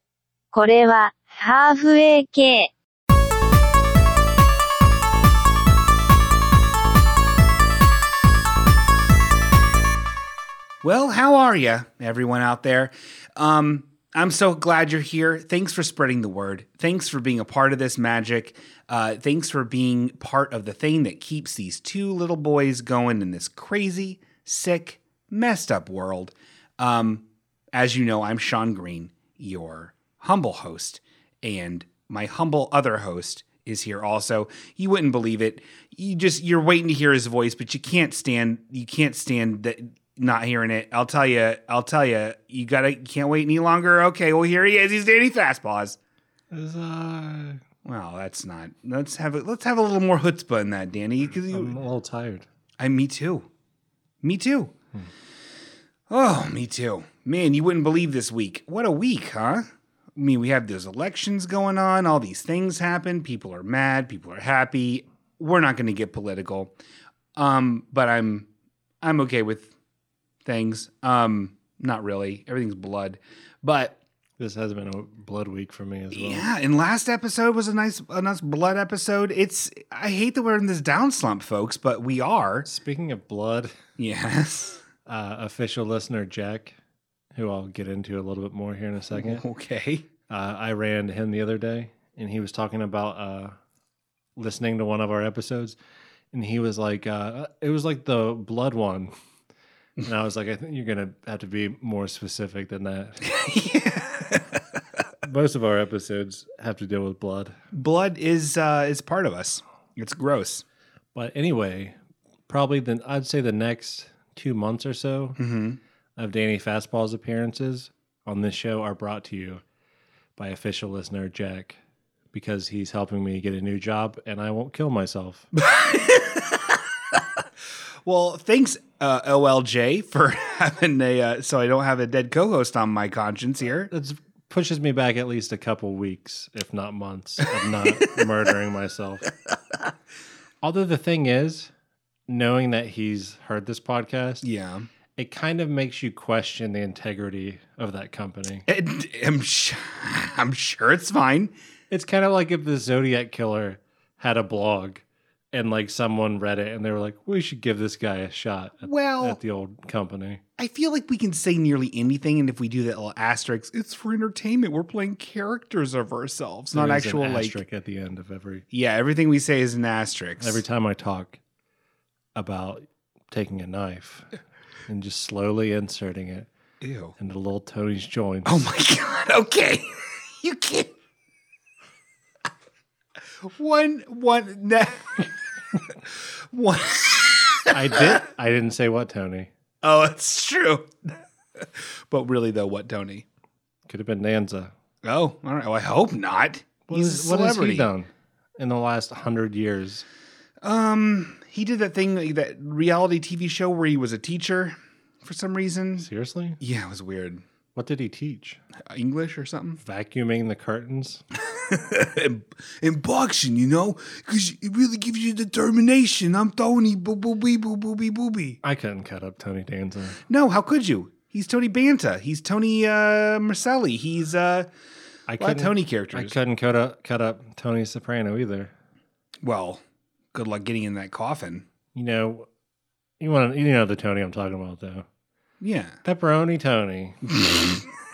これは、ハーフウェイ系。 Well, how are you, everyone out there? Um, I'm so glad you're here. Thanks for spreading the word. Thanks for being a part of this magic. Uh, thanks for being part of the thing that keeps these two little boys going in this crazy, sick, messed up world. Um, as you know, I'm Sean Green, your humble host, and my humble other host is here also. You wouldn't believe it. You just you're waiting to hear his voice, but you can't stand you can't stand that not hearing it. I'll tell you. I'll tell you. You gotta you can't wait any longer. Okay, well here he is. He's Danny Fastpaws. As I, Well, that's not. Let's have a let's have a little more chutzpah in that, Danny. 'cause you- I'm a little tired. I me too. Me too. Oh, me too. Man, you wouldn't believe this week. What a week, huh? I mean, we have those elections going on, all these things happen, people are mad, people are happy. We're not going to get political. Um, but I'm I'm okay with things. Um, not really. Everything's blood. But This has been a blood week for me as well. yeah, and last episode was a nice a nice blood episode. It's I hate that we're in this down slump, folks, but we are. Speaking of blood, Yes. uh, official listener Jack, who I'll get into a little bit more here in a second, Mm-hmm. Okay. uh, I ran to him the other day and he was talking about uh, listening to one of our episodes. And he was like, uh, it was like the blood one. And I was like, I think you're going to have to be more specific than that. Most of our episodes have to deal with blood. Blood is uh, is part of us. It's gross. But anyway, probably the I'd say the next two months or so Mm-hmm. of Danny Fastball's appearances on this show are brought to you by official listener Jack because he's helping me get a new job and I won't kill myself. Well, thanks uh, OLJ for having a uh, so I don't have a dead co-host on my conscience here. That pushes me back at least a couple weeks, if not months, of not murdering myself. Although the thing is, knowing that he's heard this podcast, Yeah, it kind of makes you question the integrity of that company. And I'm sh- I'm sure it's fine. It's kind of like if the Zodiac Killer had a blog and like someone read it and they were like, we should give this guy a shot at, Well- at the old company. I feel like we can say nearly anything, and if we do that little asterisk, it's for entertainment. We're playing characters of ourselves, not There is actual an like. asterisk at the end of every Yeah, everything we say is an asterisk. every time I talk about taking a knife and just slowly inserting it Ew. into little Tony's joints. Oh my god. Okay. you can't. One one ne- one I did. I didn't say what Tony. Oh, it's true. but really though, what Tony? Could have been Nanza. Oh, all right. Well, I hope not. What He's is- a what has celebrity. he done in the last hundred years? Um, he did that thing like, that reality TV show where he was a teacher for some reason. Seriously, Yeah, it was weird. Uh, what did he teach? English or something? Vacuuming the curtains. and, and boxing, you know, because it really gives you determination. I'm Tony, boo boo bee boo boo bee boo bee. I couldn't cut up Tony Danza. No, how could you? He's Tony Banta. He's Tony uh, Marcelli. He's uh, a I lot couldn't. of Tony I characters. couldn't cut up cut up Tony Soprano either. Well, good luck getting in that coffin. You know, you want to you know the Tony I'm talking about though. Yeah. Pepperoni Tony.